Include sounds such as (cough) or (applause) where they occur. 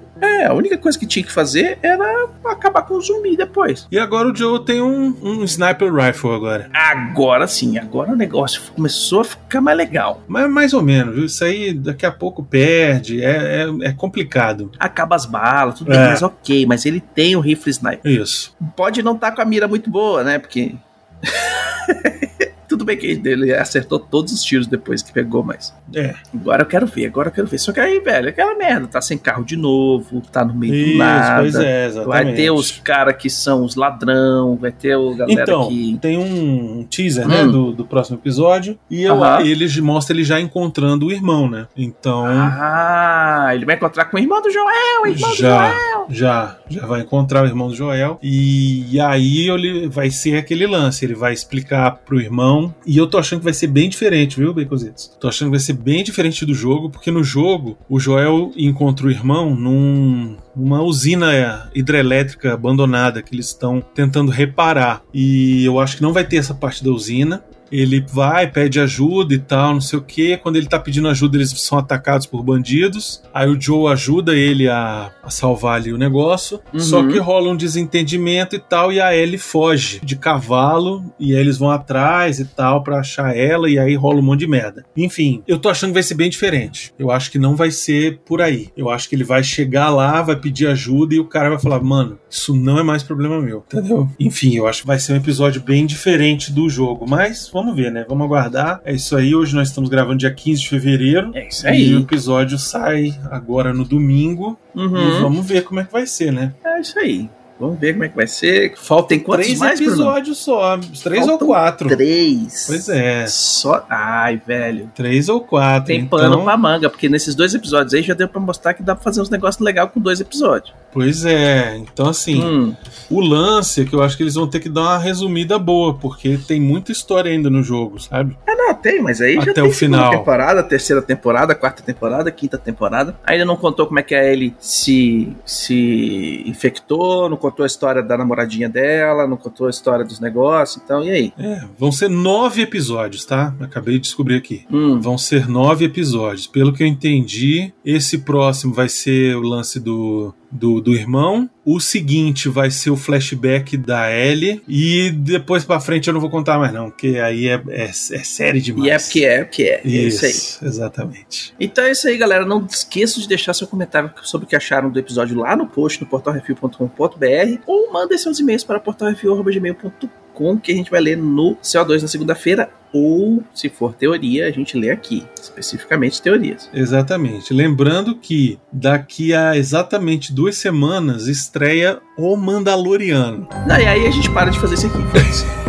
É, a única coisa que tinha que fazer era acabar com o zumbi depois. E agora o Joe tem um, um sniper rifle agora. Agora sim, agora o negócio começou a ficar mais legal. Mas mais ou menos, viu? Isso aí daqui a pouco perde, é, é, é complicado. Acaba as balas, tudo É. bem, mas ok, mas ele tem o rifle sniper. Isso. Pode não estar com a mira muito boa, né? Porque. (laughs) tudo bem que ele acertou todos os tiros depois que pegou, mas. É. Agora eu quero ver, agora eu quero ver. Só que aí, velho, aquela merda. Tá sem carro de novo, tá no meio do Isso, nada. pois é, exatamente. vai ter os caras que são os ladrão, vai ter o galera Então, que. tem um teaser, né, Hum. do, do próximo episódio. E eu, Aham. ele j- mostra ele já encontrando o irmão, né? Então, Ah, ele vai encontrar com o irmão do Joel, o irmão do já, Joel. já, já vai encontrar o irmão do Joel. E aí ele vai ser aquele lance, ele vai explicar pro irmão. E eu tô achando que vai ser bem diferente, viu, Baconzitos? Tô achando que vai ser bem diferente do jogo, porque no jogo o Joel encontra o irmão num, numa usina hidrelétrica abandonada que eles estão tentando reparar. E eu acho que não vai ter essa parte da usina. Ele vai, pede ajuda e tal, não sei o que. Quando ele tá pedindo ajuda, eles são atacados por bandidos. Aí o Joe ajuda ele a, a salvar ali o negócio. Uhum. Só que rola um desentendimento e tal, e a Ellie foge de cavalo. E aí eles vão atrás e tal pra achar ela, e aí rola um monte de merda. Enfim, eu tô achando que vai ser bem diferente. Eu acho que não vai ser por aí. Eu acho que ele vai chegar lá, vai pedir ajuda, e o cara vai falar: mano, isso não é mais problema meu, entendeu? Enfim, eu acho que vai ser um episódio bem diferente do jogo, mas vamos ver, né? Vamos aguardar. É isso aí. Hoje nós estamos gravando dia 15 de fevereiro. É isso E o aí. episódio sai agora no domingo. E Uhum. vamos ver como é que vai ser, né? É isso aí. Vamos ver como é que vai ser. Faltam Tem quantos três mais, Bruno? episódios só. Três Faltam ou quatro. Três. Pois é. Só. Ai, velho. Três ou quatro. Tem então, pano pra manga, porque nesses dois episódios aí já deu pra mostrar que dá pra fazer uns negócios legais com dois episódios. Pois é. Então, assim, Hum, o lance é que eu acho que eles vão ter que dar uma resumida boa, porque tem muita história ainda no jogo, sabe? Ah, não, tem, mas aí já Até tem o segunda final. temporada, terceira temporada, quarta temporada, quinta temporada. Ainda não contou como é que a Ellie se, se infectou, não contou a história da namoradinha dela, não contou a história dos negócios, então e aí? É, vão ser nove episódios, tá? Acabei de descobrir aqui. Hum, Vão ser nove episódios. Pelo que eu entendi, esse próximo vai ser o lance do, do, do irmão. O seguinte vai ser o flashback da Ellie. E depois pra frente eu não vou contar mais, não, porque aí é, é, é série demais. e é porque é, porque é. Isso, É isso aí. exatamente. Então é isso aí, galera. Não esqueça de deixar seu comentário sobre o que acharam do episódio lá no post no portalrefil.com.br ou mandem seus e-mails para portalrefil.gmail.com que a gente vai ler no CO2 na segunda-feira ou, se for teoria, a gente lê aqui, especificamente teorias. Exatamente. Lembrando que daqui a exatamente duas semanas estreia O Mandaloriano. Não, e aí a gente para de fazer isso aqui. (laughs) foda-se.